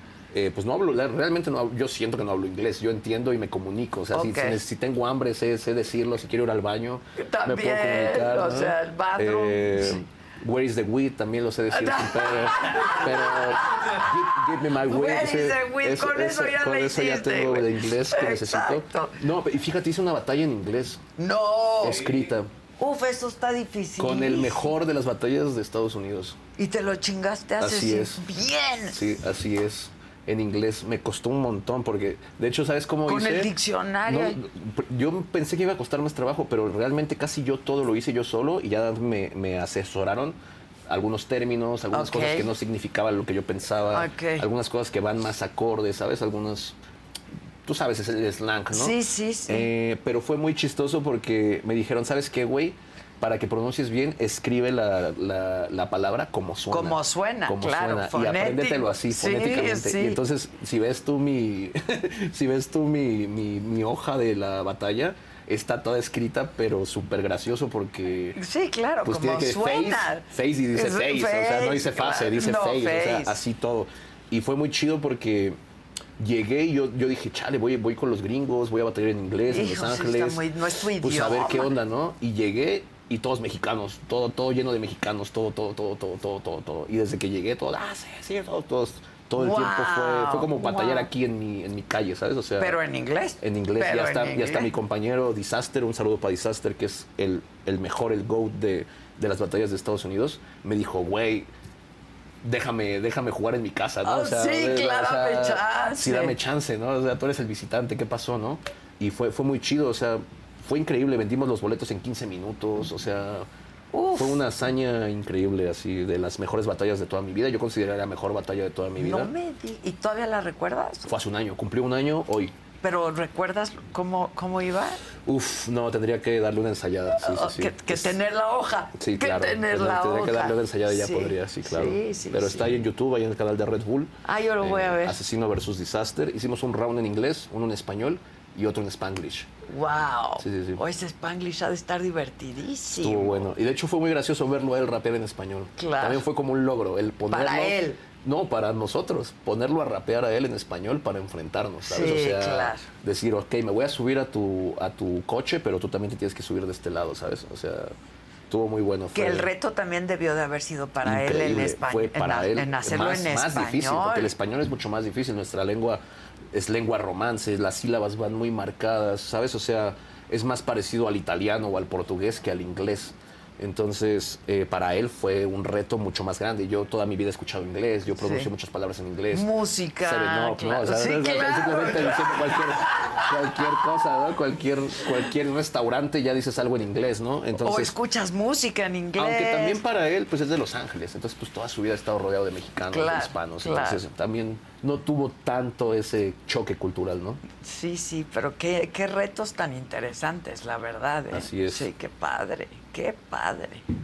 Eh, pues no hablo, la- realmente no hablo- yo siento que no hablo inglés, yo entiendo y me comunico, o sea, si- Ok. si, ne- si tengo hambre sé, sé decirlo, si quiero ir al baño, me También, puedo comunicar. o ¿no? sea, el bathroom. Eh, Where is the weed? También lo sé decir sin pedo, pero give, give me my weed. Where is ese- the weed? Con eso ya con la eso ya hiciste, tengo güey. el inglés que Exacto. necesito. No, y fíjate, hice una batalla en inglés, No. escrita, Uf, eso está difícil. con el mejor de las batallas de Estados Unidos. Y te lo chingaste hace Así sí- es. bien. Sí, así es. En inglés me costó un montón porque, de hecho, ¿sabes cómo Con hice? el diccionario. No, yo pensé que iba a costar más trabajo, pero realmente casi yo todo lo hice yo solo y ya me, me asesoraron algunos términos, algunas Ok. cosas que no significaban lo que yo pensaba, Ok. algunas cosas que van más acordes, ¿sabes? Algunos... Tú sabes, es el slang, ¿no? Sí, sí, sí. Eh, pero fue muy chistoso porque me dijeron, ¿sabes qué, güey? Para que pronuncies bien, escribe la, la- la palabra como suena. Como suena, Como claro, suena. Y fonético. apréndetelo así, Sí, fonéticamente. sí. Y entonces, si ves tú mi, si ves tú mi, mi- mi hoja de la batalla, está toda escrita, pero súper gracioso porque... Sí, claro, Pues como tiene que suena. face, face y dice Es un face, o sea, no dice claro. face, dice No, face, o face. sea, así todo. Y fue muy chido porque llegué y yo, yo dije, chale, voy, voy con los gringos, voy a batallar en inglés, en Hijo, Los sí, está Ángeles. muy- no es tu Pues a ver qué idioma. onda, ¿no? Y llegué y todos mexicanos, todo, todo lleno de mexicanos, todo, todo, todo, todo, todo, todo, todo. Y desde que llegué, todo, ah, sí, sí, todo, todos- todo el Wow, tiempo fue, fue como batallar wow. aquí en mi, en mi calle, ¿sabes? O sea, Pero en inglés. en inglés, Pero ya, en está, ya está inglés. mi compañero Disaster, un saludo para Disaster, que es el, el mejor, el GOAT de, de las batallas de Estados Unidos. Me dijo, güey, déjame, déjame jugar en mi casa, ¿no? Ah, sí, claro, dame chance. Sí, dame chance, ¿no? O sea, tú eres el visitante, ¿qué pasó, no? Y fue, fue muy chido, o sea, fue increíble, vendimos los boletos en 15 minutos, o sea, Uf. fue una hazaña increíble, así, de las mejores batallas de toda mi vida. Yo consideré la mejor batalla de toda mi vida. No me di- ¿Y todavía la recuerdas? Fue hace un año, cumplió un año hoy. Pero ¿recuerdas cómo, cómo iba? Uf, no, tendría que darle una ensayada. Sí, Oh, sí, sí. Que, que Es- tener la hoja. Sí, que claro. tener tendría- la tendría hoja. que darle una ensayada y ya Sí, podría, sí, claro. sí, sí, Pero sí. está ahí en YouTube, ahí en el canal de Red Bull. Eh, Ah, yo lo voy a ver. Asesino versus Disaster. Hicimos un round en inglés, uno en español y otro en Spanglish. Wow. Sí, sí, sí. O Oh, ese Spanglish ha de estar divertidísimo. Estuvo bueno. Y de hecho fue muy gracioso verlo a él rapear en español. Claro. También fue como un logro el ponerlo. Para él. No, para nosotros. Ponerlo a rapear a él en español para enfrentarnos, ¿sabes? Sí, o sea, claro. decir, ok, me voy a subir a tu, a tu coche, pero tú también te tienes que subir de este lado, ¿sabes? O sea, estuvo muy bueno. Que Fue- el reto también debió de haber sido para él en Increíble. español. Fue para en, él en hacerlo más, en más español. difícil, porque el español es mucho más difícil. Nuestra lengua es lengua romance, las sílabas van muy marcadas, ¿sabes? O sea, es más parecido al italiano o al portugués que al inglés. Entonces, eh, para él fue un reto mucho más grande. Yo toda mi vida he escuchado inglés, yo pronuncio Sí. muchas palabras en inglés. Música, Seven Up, ¿no? O sea, claro. Sí, o sea, claro, simplemente diciendo cualquier, cualquier cosa, ¿no? Cualquier, cualquier restaurante ya dices algo en inglés, ¿no? o Entonces, escuchas música en inglés. aunque también para él, pues es de Los Ángeles, entonces pues toda su vida ha estado rodeado de mexicanos, Claro, de hispanos, claro. entonces también no tuvo tanto ese choque cultural, ¿no? Sí, sí, pero qué, qué retos tan interesantes, la verdad. ¿eh? Así es. Sí, qué padre, qué padre.